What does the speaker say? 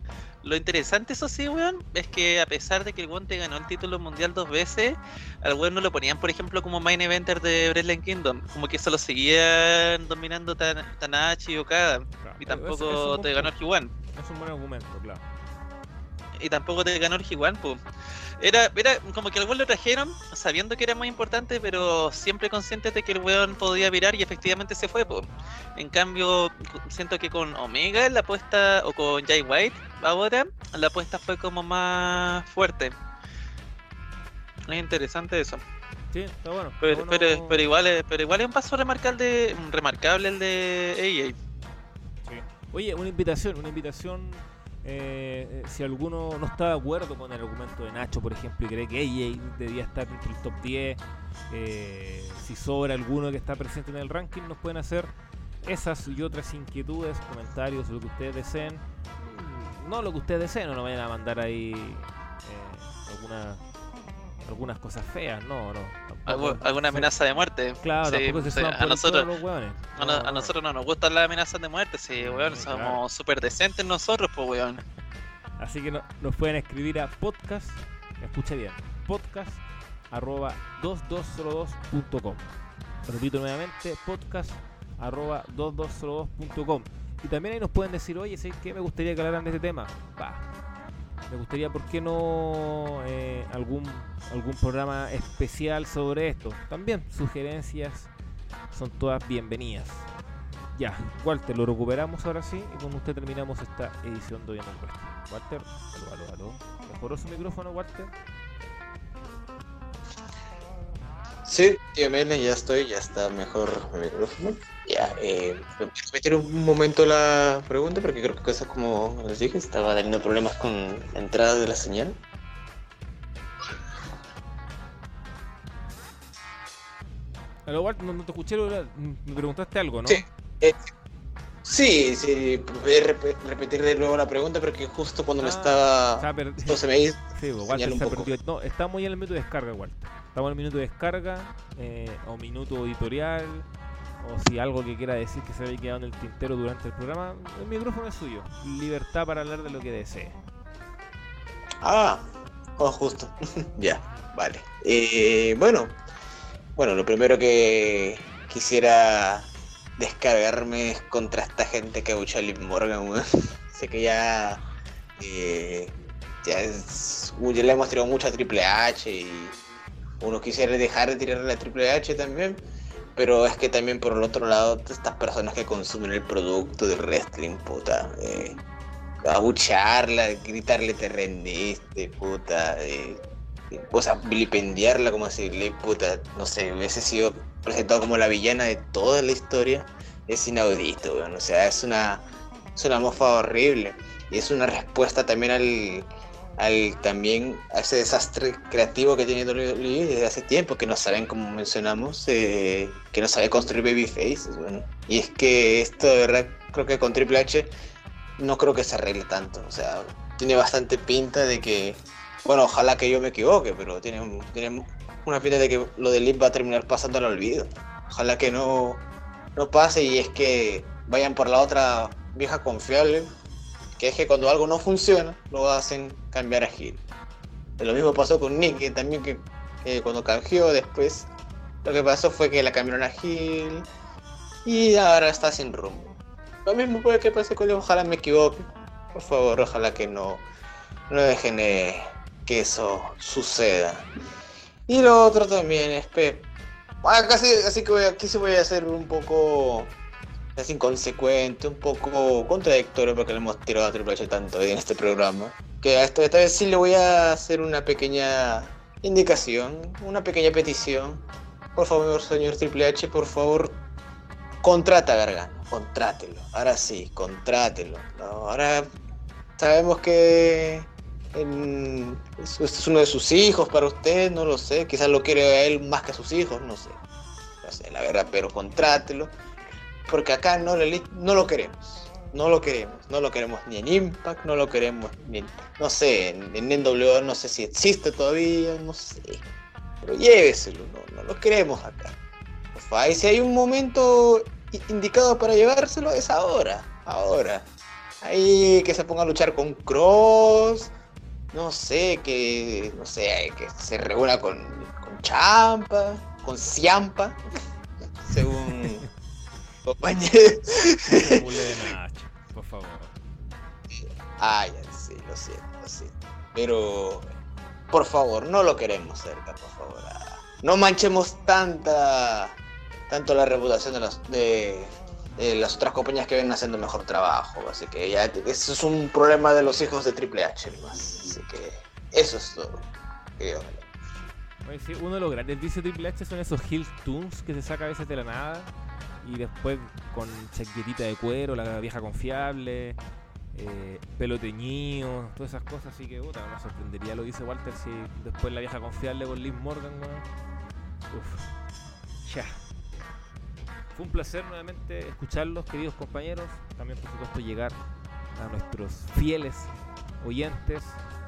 Lo interesante, eso sí, weón, es que a pesar de que el weón te ganó el título mundial dos veces, al weón no lo ponían, por ejemplo, como main eventer de Wrestling Kingdom. Como que eso lo seguían dominando tan, Tanahashi y Okada. y tampoco te ganó el G1. Es un buen argumento, claro. Y tampoco te ganó el G1, pues. Era, era como que al weón lo trajeron sabiendo que era muy importante, pero siempre consciente de que el weón podía virar y efectivamente se fue. Po. En cambio, siento que con Omega la apuesta, o con Jay White ahora, la apuesta fue como más fuerte. Es interesante eso. Sí, está bueno. Pero, pero, igual, es, pero igual es un paso remarcable, remarcable el de EA. Sí. Oye, una invitación, una invitación eh, eh, si alguno no está de acuerdo con el argumento de Nacho, por ejemplo, y cree que ella debía estar entre el top 10, eh, si sobra alguno que está presente en el ranking, nos pueden hacer esas y otras inquietudes, comentarios, lo que ustedes deseen. No lo que ustedes deseen, no nos vayan a mandar ahí alguna algunas cosas feas, no, no. ¿Alguna amenaza de muerte? Claro, a nosotros, a, nosotros no nos gustan las amenazas de muerte, sí, weón, somos súper decentes nosotros, pues, weón. Así que nos pueden escribir a podcast, escucha bien, podcast arroba 2202.com. Repito nuevamente, podcast arroba 2202.com. Y también ahí nos pueden decir, oye, ¿sabes qué? Me gustaría que hablaran de este tema. Va, me gustaría, ¿por qué no eh, algún, algún programa especial sobre esto? También sugerencias son todas bienvenidas. Ya, Walter, lo recuperamos ahora sí y con usted terminamos esta edición de Hoy en el Walter, aló, aló, aló. ¿Mejoró su micrófono, Walter? Sí, Mele, ya estoy, ya está mejor mi micrófono. Ya, eh, repetir un momento la pregunta porque creo que eso, como les dije, estaba teniendo problemas con la entrada de la señal. Aló, Walter, no, te escuché, me preguntaste algo, ¿no? Sí, eh, sí, sí, repetir de nuevo la pregunta porque justo cuando me ah, estaba... se me hizo sí, pues, Walter se perdió. No, estamos ya en el minuto de descarga, Walter. Estamos en el minuto de descarga eh, o minuto editorial o si algo que quiera decir que se haya quedado en el tintero durante el programa, el micrófono es suyo. Libertad para hablar de lo que desee. Ah, oh, justo. ya, vale. Eh, bueno, bueno, lo primero que quisiera descargarme es contra esta gente que ha Liv Morgan, sé que ya, eh, ya, es, ya le hemos tirado mucho a Triple H y uno quisiera dejar de tirarle la Triple H también, pero es que también por el otro lado, estas personas que consumen el producto del wrestling, puta, eh, abucharla, gritarle te rendiste, puta, o sea, vilipendiarla como decirle, puta, no sé, hubiese sido presentado como la villana de toda la historia, es inaudito, weón. O sea, es una, es una mofa horrible. Y es una respuesta también al, al también a ese desastre creativo que tiene WWE desde hace tiempo, que no saben, como mencionamos, eh, que no sabe construir babyfaces, bueno. Y es que esto de verdad creo que con Triple H no creo que se arregle tanto. O sea, tiene bastante pinta de que, bueno, ojalá que yo me equivoque, pero tiene, tiene una pinta de que lo de Lip va a terminar pasando al olvido. Ojalá que no, no pase y es que vayan por la otra vieja confiable, que es que cuando algo no funciona, lo hacen cambiar a Gil. Lo mismo pasó con Nick, que también que cuando canjeó después, lo que pasó fue que la cambiaron a Gil y ahora está sin rumbo. Lo mismo puede que pase con él, ojalá me equivoque. Por favor, ojalá que no, no dejen que eso suceda. Y lo otro también es Pep casi, así que aquí se voy a hacer un poco es inconsecuente, un poco contradictorio porque le hemos tirado a Triple H tanto en este programa. Que esta, esta vez sí le voy a hacer una pequeña indicación, una pequeña petición. Por favor, señor Triple H, por favor, contrata a Gargano, contrátelo. Ahora sí, contrátelo. Ahora sabemos que este es uno de sus hijos para usted, no lo sé. Quizás lo quiere a él más que a sus hijos, no sé. No sé, la verdad, pero contrátelo. Porque acá no, no lo queremos. No lo queremos. No lo queremos ni en Impact, no lo queremos ni no sé, en, en NWO, no sé si existe todavía, no sé. Pero lléveselo, no, no lo queremos acá. Y si hay un momento indicado para llevárselo, es ahora. Ahora. Ahí que se ponga a luchar con Cross no sé, que, no sé, que se reúna con, con Champa, con Ciampa, según compañero. por favor. Ah, ya, sí, lo siento, lo siento. Pero, por favor, no lo queremos cerca, por favor. Ah, no manchemos tanta, tanto la reputación de los, de, las otras compañías que vienen haciendo mejor trabajo. Así que ya, eso es un problema de los hijos de Triple H más. Así que eso es todo. uno de los grandes dice Triple H son esos Hill Tunes que se saca a veces de la nada y después con chaquetita de cuero, la vieja confiable, eh, todas esas cosas. Así que, puta, me sorprendería lo dice Walter si después la vieja confiable con Liz Morgan, Uf, ya. Fue un placer nuevamente escucharlos, queridos compañeros. También, por supuesto, llegar a nuestros fieles oyentes